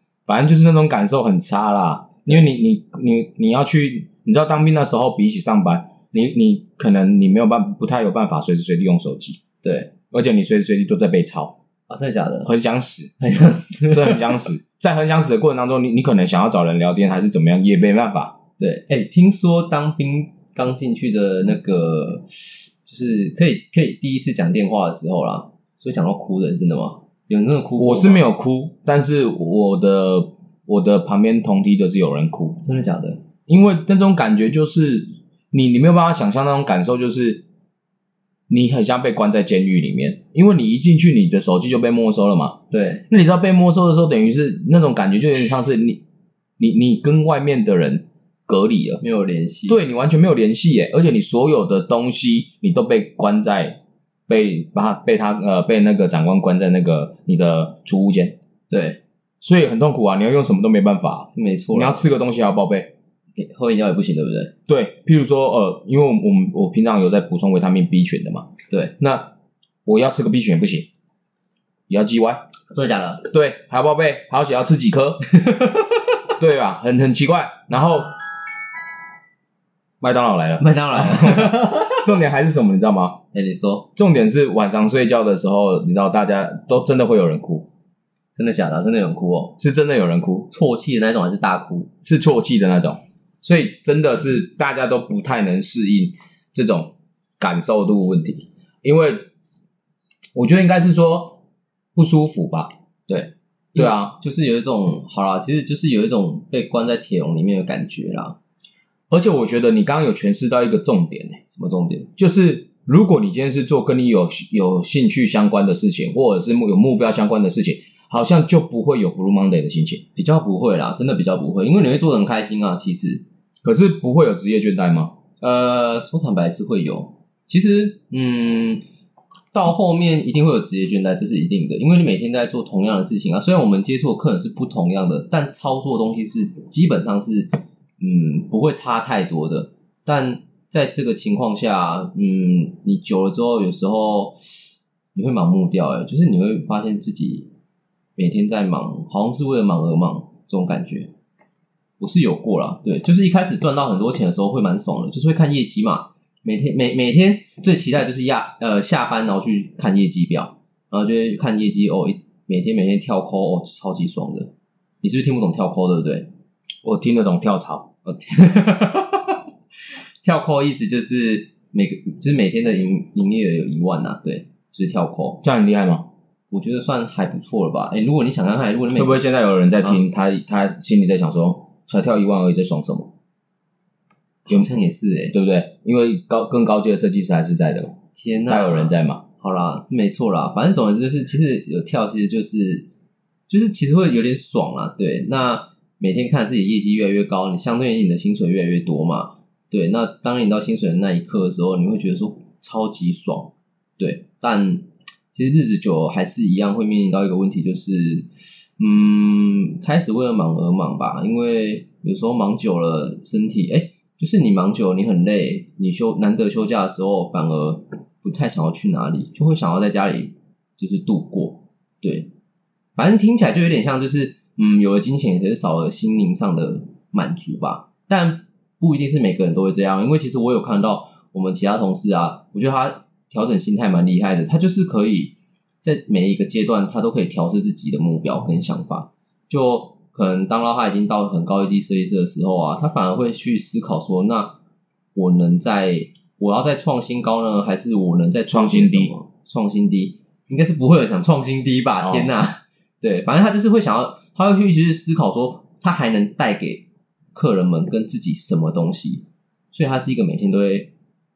反正就是那种感受很差啦，因为你你你你要去，你知道当兵那时候比起上班，你你可能你没有办不太有办法随时随地用手机，对，而且你随时随地都在被抄，啊，真的假的？ 很想死，很像是。真的很想死。在很想死的过程当中，你你可能想要找人聊天还是怎么样，也没办法。对， 哎、听说当兵刚进去的那个，就是可以可以第一次讲电话的时候啦，所以讲到哭的，真的吗？有人真的哭过我吗是没有哭，但是我的我的旁边同梯的是有人哭，真的假的？因为那种感觉就是你你没有办法想象那种感受，就是你很像被关在监狱里面，因为你一进去，你的手机就被没收了嘛。对，那你知道被没收的时候，等于是那种感觉就有点像是你你你跟外面的人隔离了，没有联系。，对你完全没有联系耶，而且你所有的东西你都被关在被把他被他呃被那个长官关在那个你的储物间，对，所以很痛苦啊！你要用什么都没办法，是没错你要啦。吃个东西还要报备。你要喝饮料也不行，对不对？对，譬如说，呃，因为我我们我平常有在补充维他命 B 群的嘛，对，那我要吃个 B 群也不行，也要 G Y，真的假的？对，还要报备，还要写要吃几颗， 对吧？很很奇怪。然后麦当劳来了， 麦 当劳，重点还是什么，你知道吗？哎，你说重点是晚上睡觉的时候，你知道大家都真的会有人哭，真的假的？真的有人哭哦，是真的有人哭，啜泣的那种还是大哭？是啜泣的那种，所以真的是大家都不太能适应这种感受度问题，因为我觉得应该是说不舒服吧，对，对啊，就是有一种好啦，其实就是有一种被关在铁笼里面的感觉啦。而且我觉得你刚刚有诠释到一个重点、欸，什么重点？就是如果你今天是做跟你有有兴趣相关的事情，或者是目有目标相关的事情，好像就不会有 Blue Monday 的心情，比较不会啦，真的比较不会，因为你会做的很开心啊。其实，可是不会有职业倦怠吗？呃，说坦白是会有，其实，嗯，到后面一定会有职业倦怠，这是一定的，因为你每天在做同样的事情啊。虽然我们接触的客人是不同样的，但操作的东西是基本上是，嗯，不会差太多的。但在这个情况下，嗯，你久了之后，有时候你会盲目掉、欸，哎，就是你会发现自己每天在忙，好像是为了忙而忙这种感觉。我是有过啦，对，就是一开始赚到很多钱的时候会蛮爽的，就是会看业绩嘛。每天每每天最期待就是下呃下班然后去看业绩表，然后就会看业绩哦，一每天每天跳扣哦，超级爽的。你是不是听不懂跳扣对不对？ 我听得懂跳槽，哦，跳扣意思就是每个就是每天的营营业额有一万啊，对，就是跳扣，这样很厉害吗？我觉得算还不错了吧。哎，如果你想看看，如果你每会不会现在有人在嗯听、他，他心里在想说，才跳一万而已，在爽什么？好像也是哎、对不对？因为高更高阶的设计师还是在的嘛，天呐，还有人在嘛？好啦，是没错啦，反正总而言之就是，其实有跳，其实就是就是其实会有点爽啦。对，那每天看自己业绩越来越高，你相对于你的薪水越来越多嘛。对，那当你到薪水的那一刻的时候，你会觉得说超级爽。对，但其实日子久了还是一样会面临到一个问题，就是嗯，开始为了忙而忙吧，因为有时候忙久了，身体哎。就是你忙久，你很累，你休难得休假的时候，反而不太想要去哪里，就会想要在家里就是度过。对，反正听起来就有点像，就是嗯，有了金钱，可是少了心灵上的满足吧。但不一定是每个人都会这样，因为其实我有看到我们其他同事啊，我觉得他调整心态蛮厉害的，他就是可以在每一个阶段，他都可以调试自己的目标跟想法。就可能当到他已经到很高一级设计师的时候啊，他反而会去思考说，那我能在我要再创新高呢，还是我能再创新低什么？创新低应该是不会有想创新低吧？哦天哪！对，反正他就是会想要，他会去一直去思考说，他还能带给客人们跟自己什么东西，所以他是一个每天都会，